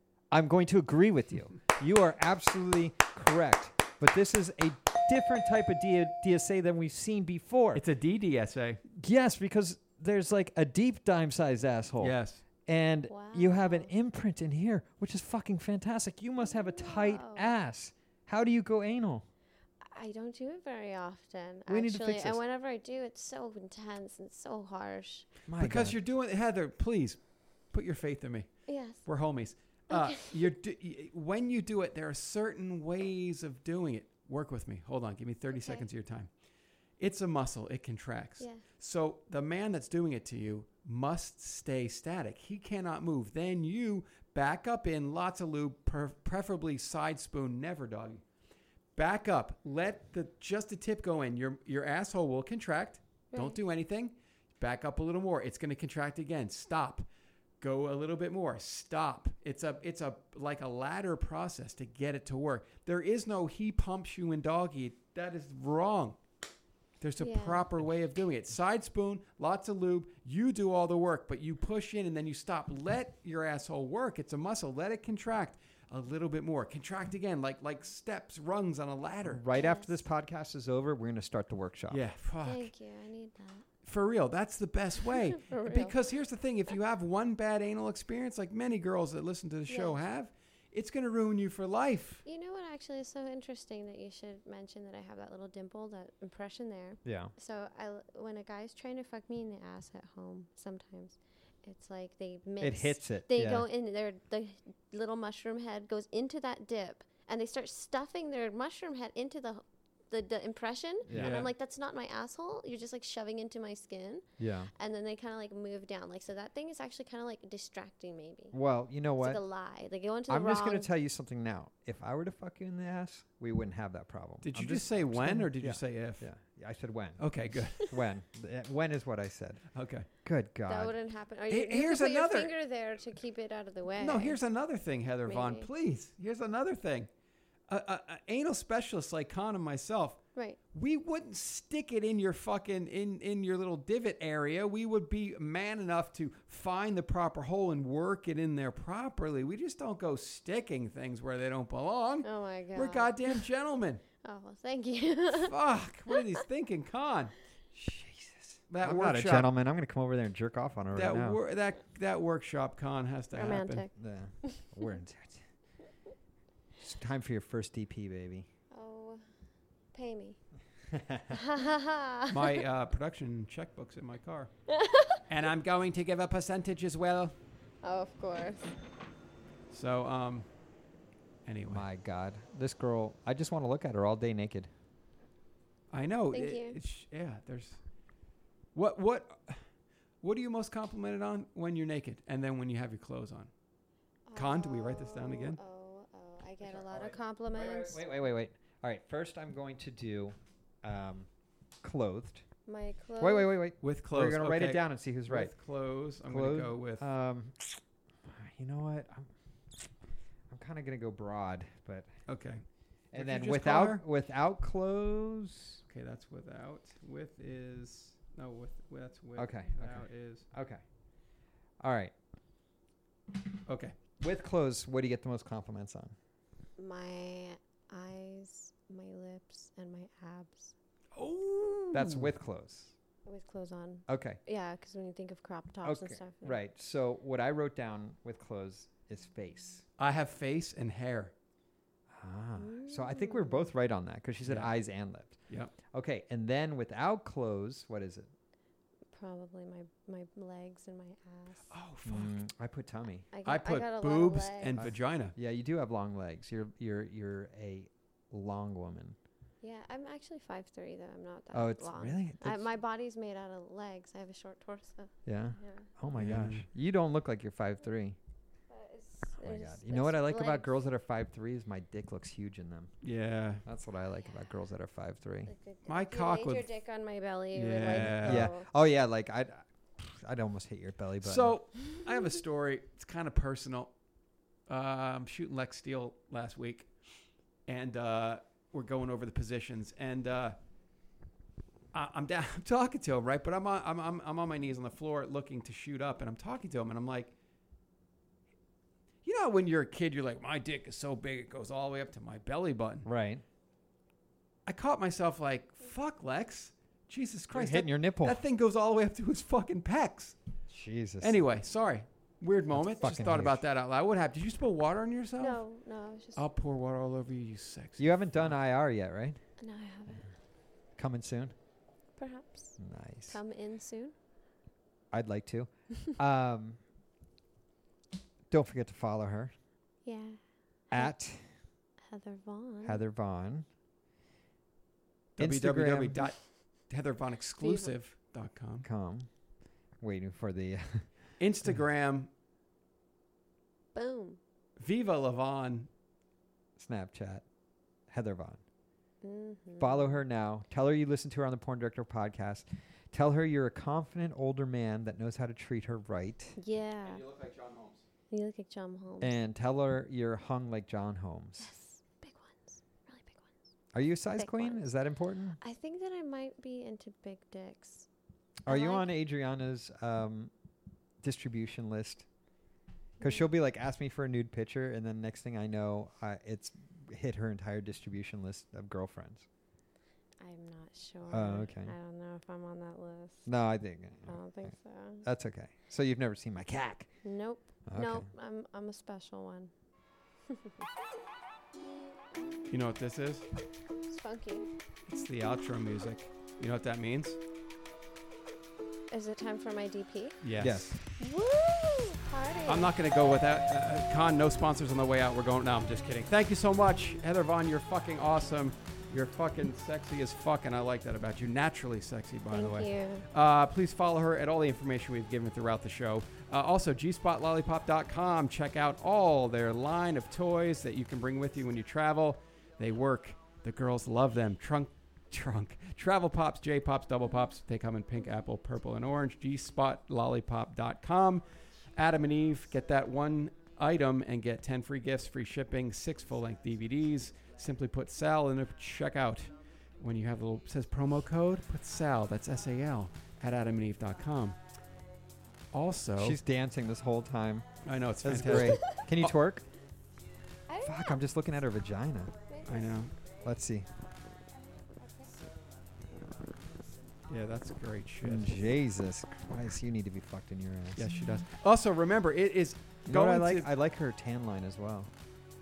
I'm going to agree with you. you are absolutely correct. But this is a different type of D- DSA than we've seen before. It's a DDSA. Yes, because there's like a deep dime sized asshole. Yes. And you have an imprint in here, which is fucking fantastic. You must have a tight ass. How do you go anal? I don't do it very often. We actually, need to fix and this. whenever I do, it's so intense and so harsh. because you're doing Heather, please put your faith in me. Yes. We're homies. Uh, you're do, y- when you do it, there are certain ways of doing it. Work with me. Hold on. Give me 30 seconds of your time. It's a muscle. It contracts. Yeah. So the man that's doing it to you must stay static. He cannot move. Then you back up in lots of lube, per, preferably side spoon, never doggy. Back up. Let the just the tip go in. Your your asshole will contract. Don't Right. do anything. Back up a little more. It's going to contract again. Stop. Go a little bit more. Stop. It's a it's a like a ladder process to get it to work. There is no he pumps you in doggy. That is wrong. There's a Yeah. proper way of doing it. Side spoon, lots of lube. You do all the work, but you push in and then you stop. Let your asshole work. It's a muscle. Let it contract a little bit more. Contract again, like like steps, rungs on a ladder. Right after this podcast is over, we're going to start the workshop. Yeah, fuck. Thank you. I need that. For real, that's the best way. For real. because here's the thing: if you have one bad anal experience, like many girls that listen to the show Yeah. have, it's going to ruin you for life. You know what? Actually, is so interesting that you should mention that I have that little dimple, that impression there. Yeah. So I, l- when a guy's trying to fuck me in the ass at home, sometimes it's like they mix. hits it, They yeah. go in their the little mushroom head goes into that dip, and they start stuffing their mushroom head into the. The, the impression and Yeah. i'm like that's not my asshole you're just like shoving into my skin Yeah. and then they kind of like move down like so that thing is actually kind of like distracting maybe Well, you know it's what? like a lie they go into the I'm just wrong going to tell you something now. If I were to fuck you in the ass, we wouldn't have that problem. Did I'm you just say I'm when gonna- or did you yeah, say if? Oh. Yeah, Yeah, I said when. Okay, good. when? Th- When is what I said. Okay. Good God. That wouldn't happen. Or you, He- you have to here's put another- your finger there to keep it out of the way. No, here's another thing, Heather Vaughn. Maybe. Please, here's another thing. A, a, a anal specialist like Con and myself, right. we wouldn't stick it in your fucking in in your little divot area. We would be man enough to find the proper hole and work it in there properly. We just don't go sticking things where they don't belong. Oh my god. We're goddamn gentlemen. Oh, well, thank you. Fuck, what are these thinking, Con? Jesus, that I'm workshop. not a gentleman. I'm going to come over there and jerk off on her That right now. wor- that that workshop con has to happen. Romantic. Yeah. We're in It's time for your first DP, baby. oh, pay me. my uh, production checkbook's in my car. and I'm going to give a percentage as well. Oh, of course. So, um, anyway. My God, this girl! I just want to look at her all day naked. I know. Thank it- you. it's- yeah, there's. What what what are you most complimented on when you're naked, and then when you have your clothes on? Con, do we write this down again? Oh, I get a lot of compliments. Wait, wait, wait, wait. All right, first I'm going to do um, clothed. My clothes. Wait, wait, wait, wait. With We're clothes, gonna write it okay. down and see who's right. With clothes, I'm gonna Clothed, go with- Um, you know what? I'm, I'm kind of gonna go broad, but Okay. And Did you then just call her? without without clothes. Okay, that's without. With is no with. with that's with. Okay, okay. Without is Okay. All right. Okay. With clothes, what do you get the most compliments on? My eyes, my lips, and my abs Oh. That's with clothes. with clothes on. Okay. Yeah, because when you think of crop tops and stuff. yeah. Right. So what I wrote down with clothes is face. I have face and hair. Ah. So I think we were both right on that because she said Yeah. eyes and lips. Yep. Okay. And then without clothes, what is it? Probably my my legs and my ass. Oh Mm, I put tummy. I, got, I I put got a lot of boobs and legs. vagina. Yeah, you do have long legs. You're you're you're a long woman. Yeah, I'm actually five three though. I'm not that Oh, it's- long. really? I, That's- my body's made out of legs. I have a short torso. Yeah. Yeah. Oh my Mm. gosh. You don't look like you're five three. But it's, Oh my it's- god. You know what it's I like about legs. girls that are five three is my dick looks huge in them. Yeah. That's what I like about girls that are five three. Like the- My if you cock laid would- your dick on my belly. It would Yeah. like Yeah. go. Oh yeah. Like I'd I'd almost hit your belly button. So I have a story. It's kind of personal. Uh, I'm shooting Lex Steele last week, and uh, we're going over the positions. And uh, I, I'm down. I'm talking to him, right? But I'm on. I'm, I'm I'm on my knees on the floor, looking to shoot up, and I'm talking to him, and I'm like, you know, when you're a kid, you're like, my dick is so big it goes all the way up to my belly button. right. I caught myself like, fuck, Lex. Jesus Christ. hitting that- your nipple. That thing goes all the way up to his fucking pecs. Jesus. Anyway, sorry. Weird moment. Just fucking thought huge. about that out loud. What happened? Did you spill water on yourself? No, no, I was just. I'll pour water all over you, you sex. You haven't done uh, IR yet, right? No, I haven't. Coming soon. Perhaps Nice. come in soon. I'd like to. um, don't forget to follow her Yeah, at Heather Vaughn. Heather Vaughn. Instagram www.heathervonexclusive.com. com. Waiting for the Instagram, Boom. Viva Lavon. Snapchat. Heather Vaughn. Mm-hmm. Follow her now. Tell her you listen to her on the Porn Director podcast. Tell her you're a confident older man that knows how to treat her right. Mm-hmm. Yeah, You look like John Holmes. you look like John Holmes. And tell her you're hung like John Holmes. yes, big ones, really big ones. Are you a size Big queen? ones. Is that important? I think that I might be into big dicks. Are I you like- on Adriana's um, distribution list? Because she'll be like, ask me for a nude picture, and then next thing I know, I, it's hit her entire distribution list of girlfriends. I'm not sure. Oh, okay. I don't know if I'm on that list. No, I think uh, I don't think so. that's okay. So you've never seen my cack. Nope. Okay. Nope. I'm I'm a special one. You know what this is? It's funky. It's the outro music. You know what that means? Is it time for my DP? Yes. Yes. Woo! Party. I'm not going to go without uh, con. No sponsors on the way out. We're going. No, I'm just kidding. Thank you so much, Heather Vaughn. You're fucking awesome. You're fucking sexy as fuck, and I like that about you. Naturally sexy, by the Thank way. you. Uh, please follow her at all the information we've given throughout the show. Uh, also, gspotlollypop.com. Check out all their line of toys that you can bring with you when you travel. They work. The girls love them. Trunk, trunk. Travel pops, J pops, double pops. They come in pink, apple, purple, and orange. gspotlollypop.com. Adam and Eve, get that one item and get 10 free gifts, free shipping, six full length DVDs. Simply put Sal in the checkout. When you have the little, it says promo code, put Sal, that's S A L, at adamandeve.com. Also, She's dancing this whole time. I know it's That's Oh. fantastic. great. Can you Oh. twerk? I don't Fuck, I'm just looking at her vagina. I know. Let's see. Yeah, that's great shit. Jesus Christ, you need to be fucked in your ass. Yes, she does. Also, remember, it is You know going what I like? to. I like her tan line as well.